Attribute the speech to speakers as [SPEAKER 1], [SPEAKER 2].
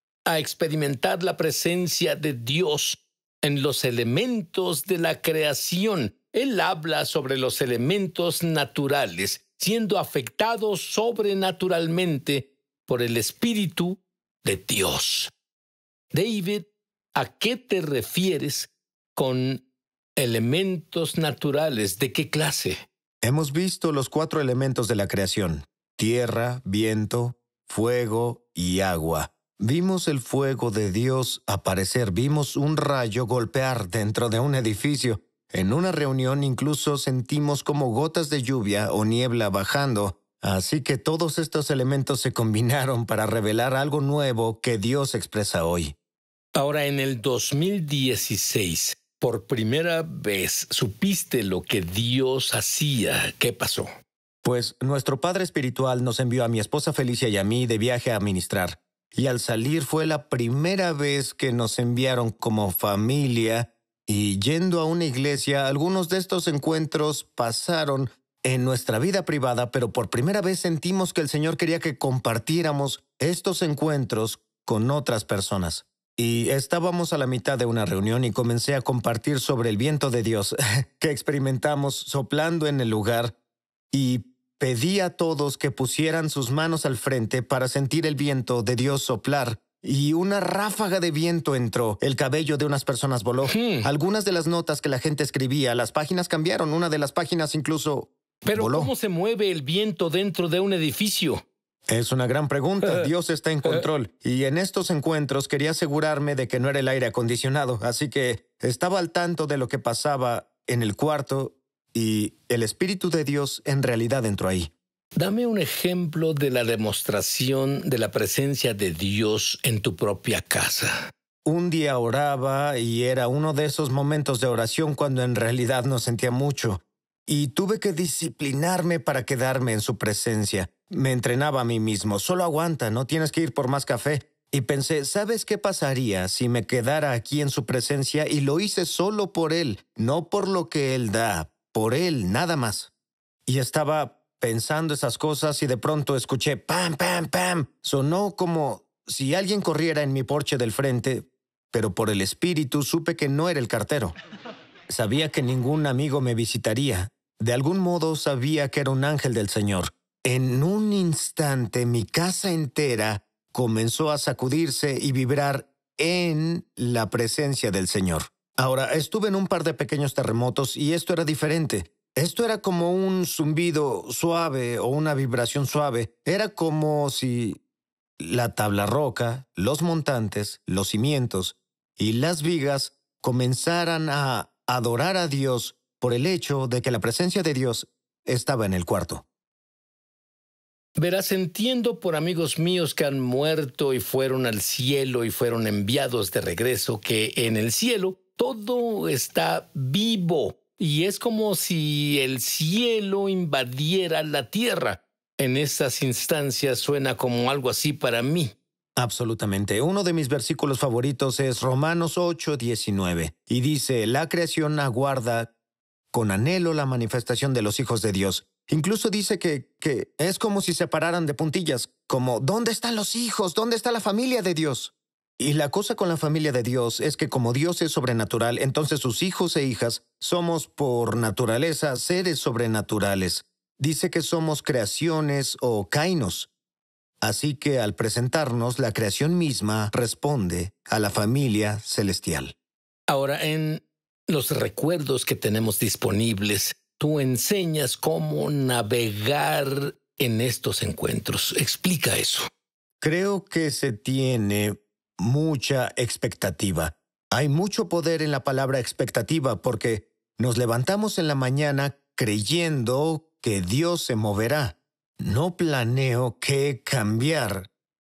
[SPEAKER 1] a experimentar la presencia de Dios en los elementos de la creación. Él habla sobre los elementos naturales, siendo afectados sobrenaturalmente por el Espíritu de Dios. David, ¿a qué te refieres con elementos naturales? ¿De qué clase?
[SPEAKER 2] Hemos visto los cuatro elementos de la creación, tierra, viento, fuego y agua. Vimos el fuego de Dios aparecer, vimos un rayo golpear dentro de un edificio. En una reunión incluso sentimos como gotas de lluvia o niebla bajando. Así que todos estos elementos se combinaron para revelar algo nuevo que Dios expresa hoy.
[SPEAKER 1] Ahora, en el 2016, por primera vez, supiste lo que Dios hacía. ¿Qué pasó?
[SPEAKER 2] Pues nuestro Padre Espiritual nos envió a mi esposa Felicia y a mí de viaje a ministrar. Y al salir fue la primera vez que nos enviaron como familia y yendo a una iglesia, algunos de estos encuentros pasaron en nuestra vida privada, pero por primera vez sentimos que el Señor quería que compartiéramos estos encuentros con otras personas. Y estábamos a la mitad de una reunión y comencé a compartir sobre el viento de Dios que experimentamos soplando en el lugar y pedí a todos que pusieran sus manos al frente para sentir el viento de Dios soplar. Y una ráfaga de viento entró. El cabello de unas personas voló.
[SPEAKER 1] Hmm.
[SPEAKER 2] Algunas de las notas que la gente escribía, las páginas cambiaron. Una de las páginas incluso
[SPEAKER 1] Pero
[SPEAKER 2] voló.
[SPEAKER 1] ¿cómo se mueve el viento dentro de un edificio?
[SPEAKER 2] Es una gran pregunta. Dios está en control. Y en estos encuentros quería asegurarme de que no era el aire acondicionado. Así que estaba al tanto de lo que pasaba en el cuarto y el Espíritu de Dios en realidad entró ahí.
[SPEAKER 1] Dame un ejemplo de la demostración de la presencia de Dios en tu propia casa.
[SPEAKER 2] Un día oraba y era uno de esos momentos de oración cuando en realidad no sentía mucho. Y tuve que disciplinarme para quedarme en su presencia. Me entrenaba a mí mismo. Solo aguanta, no tienes que ir por más café. Y pensé, ¿sabes qué pasaría si me quedara aquí en su presencia y lo hice solo por él, no por lo que él da, por él, nada más? Y estaba pensando esas cosas y de pronto escuché pam, pam, pam. Sonó como si alguien corriera en mi porche del frente, pero por el espíritu supe que no era el cartero. Sabía que ningún amigo me visitaría. De algún modo sabía que era un ángel del Señor. En un instante mi casa entera comenzó a sacudirse y vibrar en la presencia del Señor. Ahora, estuve en un par de pequeños terremotos y esto era diferente. Esto era como un zumbido suave o una vibración suave. Era como si la tabla roca, los montantes, los cimientos y las vigas comenzaran a adorar a Dios por el hecho de que la presencia de Dios estaba en el cuarto.
[SPEAKER 1] Verás, entiendo por amigos míos que han muerto y fueron al cielo y fueron enviados de regreso que en el cielo todo está vivo y es como si el cielo invadiera la tierra. En estas instancias suena como algo así para mí.
[SPEAKER 2] Absolutamente. Uno de mis versículos favoritos es Romanos 8, 19, y dice, la creación aguarda con anhelo la manifestación de los hijos de Dios. Incluso dice que, que es como si se pararan de puntillas, como, ¿dónde están los hijos? ¿Dónde está la familia de Dios? Y la cosa con la familia de Dios es que como Dios es sobrenatural, entonces sus hijos e hijas somos por naturaleza seres sobrenaturales. Dice que somos creaciones o kainos. Así que al presentarnos, la creación misma responde a la familia celestial.
[SPEAKER 1] Ahora, en los recuerdos que tenemos disponibles, tú enseñas cómo navegar en estos encuentros. Explica eso.
[SPEAKER 2] Creo que se tiene mucha expectativa. Hay mucho poder en la palabra expectativa porque nos levantamos en la mañana creyendo que Dios se moverá. No planeo qué cambiar